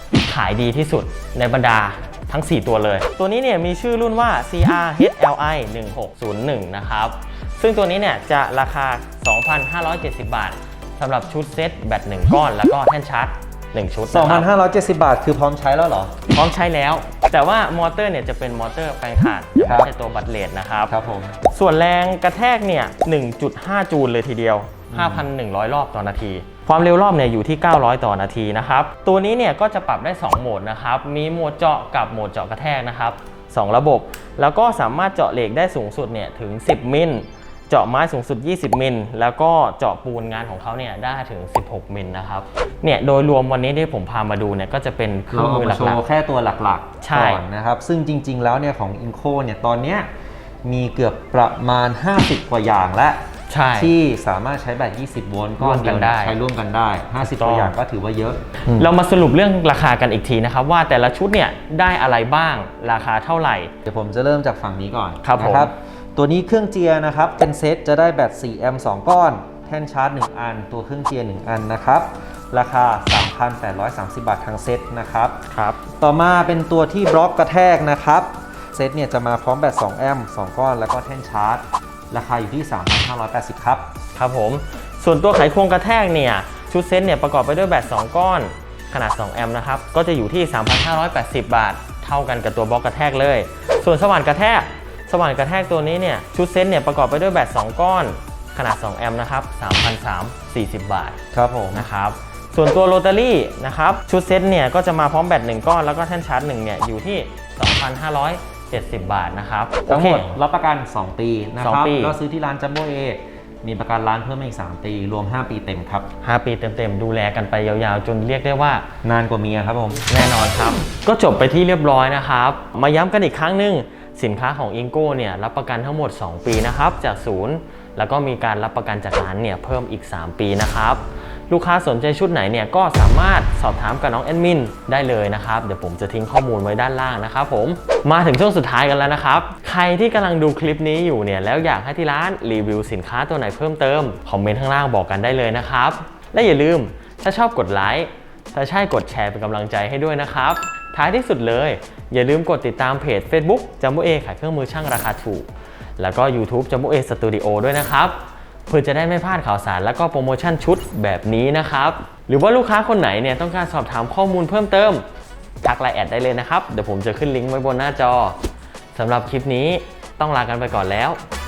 ขายดีที่สุดในบรรดา ทั้ง 4 ตัวเลย ตัวนี้เนี่ยมีชื่อรุ่นว่า CR HLI 1601 นะครับ ซึ่งตัวนี้เนี่ยจะราคา 2,570 บาทสำหรับชุดเซตแบต1ก้อน แล้วก็แท่นชาร์จ1ชุดนะครับ2,570 บาท คือพร้อมใช้แล้วเหรอ พร้อมใช้แล้ว แต่ว่ามอเตอร์เนี่ยจะเป็นมอเตอร์แปลงถ่านจะครับไม่ใช่ตัวบัตเลตนะครับ ครับผม ส่วนแรงกระแทกเนี่ย 1.5 จูลเลยทีเดียว 5,100 รอบต่อนาที ความเร็วรอบเนี่ยอยู่ที่ 900 ต่อนาทีนะครับ ตัวนี้เนี่ยก็จะปรับได้ 2 โหมดนะครับ มีโหมดเจาะกับโหมดเจาะกระแทกนะครับ 2 ระบบ แล้วก็สามารถเจาะเหล็กได้สูงสุดเนี่ยถึง 10 มิล เจาะไม้สูงสุด 20 มิล แล้วก็เจาะปูนงานของเขาเนี่ยได้ถึง 16 มิลนะครับ เนี่ยโดยรวมวันนี้ที่ผมพามาดูเนี่ยก็จะเป็นเครื่เราองเอามือมาโชหลักว์แค่ตัวหลักใช่ๆก่อนนะครับ ซึ่งจริง ๆ แล้วเนี่ยของ i n c o เนี่ยตอนเนี้ยมีเกือบประมาณ 50 กว่าอย่างและๆ ใช่ที่สามารถใช้แบต20 โวลต์ก้อนเดียวร่วมกันได้ ใช้ร่วมกันได้ 50 ตัวอย่างก็ถือว่าเยอะ เรามาสรุปเรื่องราคากันอีกทีนะครับ ว่าแต่ละชุดเนี่ยได้อะไรบ้างราคาเท่าไหร่ เดี๋ยวผมจะเริ่มจากฝั่งนี้ก่อนครับผมนะตัวนี้เครื่องเจียร์นะครับ เป็นเซตจะได้แบต4แอมป์2ก้อน แท่นชาร์จ 1 อัน ตัวเครื่องเจียร์1อันนะครับราคา 3,830 บาททั้งเซตนะครับครับ ต่อมาเป็นตัวที่บล็อกกระแทกนะครับ เซตเนี่ยจะมาพร้อมแบต2แอมป์2ก้อน แล้วก็แท่นชาร์จ ราคาอยู่ที่ 3,580 ครับ ครับผม ส่วนตัวไขควงกระแทกเนี่ย ชุดเซตเนี่ยประกอบไปด้วยแบต 2 ก้อน ขนาด 2 แอมป์นะครับ ก็จะอยู่ที่ 3,580 บาท เท่ากันกับตัวบล็อกกระแทกเลย ส่วนสว่านกระแทก สว่านกระแทกตัวนี้เนี่ย ชุดเซตเนี่ยประกอบไปด้วยแบต 2 ก้อน ขนาด 2 แอมป์นะครับ3,340 บาท ครับผม นะครับส่วนตัวโรตารี่นะครับ ชุดเซตเนี่ยก็จะมาพร้อมแบต1ก้อนแล้วก็แท่นชาร์จ1เนี่ยอยู่ที่ 2,570 บาทนะครับทั้งหมดโอเครับประกัน 2 ปีนะคสรัองบปีก็ซื้อที่ร้านจัมโบ้เอมีประกันร้านเพิ่มมาอีก 3 ปี รวม 5 ปีเต็มครับ 5 ปีเต็มๆ ดูแลกันไปยาวๆ จนเรียกได้ว่านานกว่าเมียครับผม แน่นอนครับ ก็จบไปที่เรียบร้อยนะครับ มาย้ำกันอีกครั้งหนึ่งสินค้าของอิงโก้เนี่ยรับประกันทั้งหมด 2 ปีนะครับ จากศูนย์แล้วก็มีการรับประกันจากร้านเนี่ยเพิ่มอีก 3 ปีนะครับ ลูกค้าสนใจชุดไหนเนี่ยก็สามารถสอบถามกับน้องแอดมินได้เลยนะครับเดี๋ยวผมจะทิ้งข้อมูลไว้ด้านล่างนะครับผมมาถึงช่วงสุดท้ายกันแล้วนะครับ ใครที่กำลังดูคลิปนี้อยู่เนี่ยแล้วอยากให้ที่ร้านรีวิวสินค้าตัวไหนเพิ่มเติมคอมเมนต์ข้างล่างบอกกันได้เลยนะครับและอย่าลืมถ้าชอบกดไลค์ถ้าใช่กดแชร์เป็นกำลังใจให้ด้วยนะครับ ท้ายที่สุดเลย อย่าลืมกดติดตามเพจ Facebook จัมโบเอขายเครื่องมือช่างราคาถูก แล้วก็ YouTube จัมโบเอสตูดิโอด้วยนะครับ เพื่อจะได้ไม่พลาดข่าวสารและก็โปรโมชั่นชุดแบบนี้นะครับ หรือว่าลูกค้าคนไหนเนี่ยต้องการสอบถามข้อมูลเพิ่มเติมทักไลน์แอดได้เลยนะครับ เดี๋ยวผมจะขึ้นลิงก์ไว้บนหน้าจอสำหรับคลิปนี้ต้องลากันไปก่อนแล้ว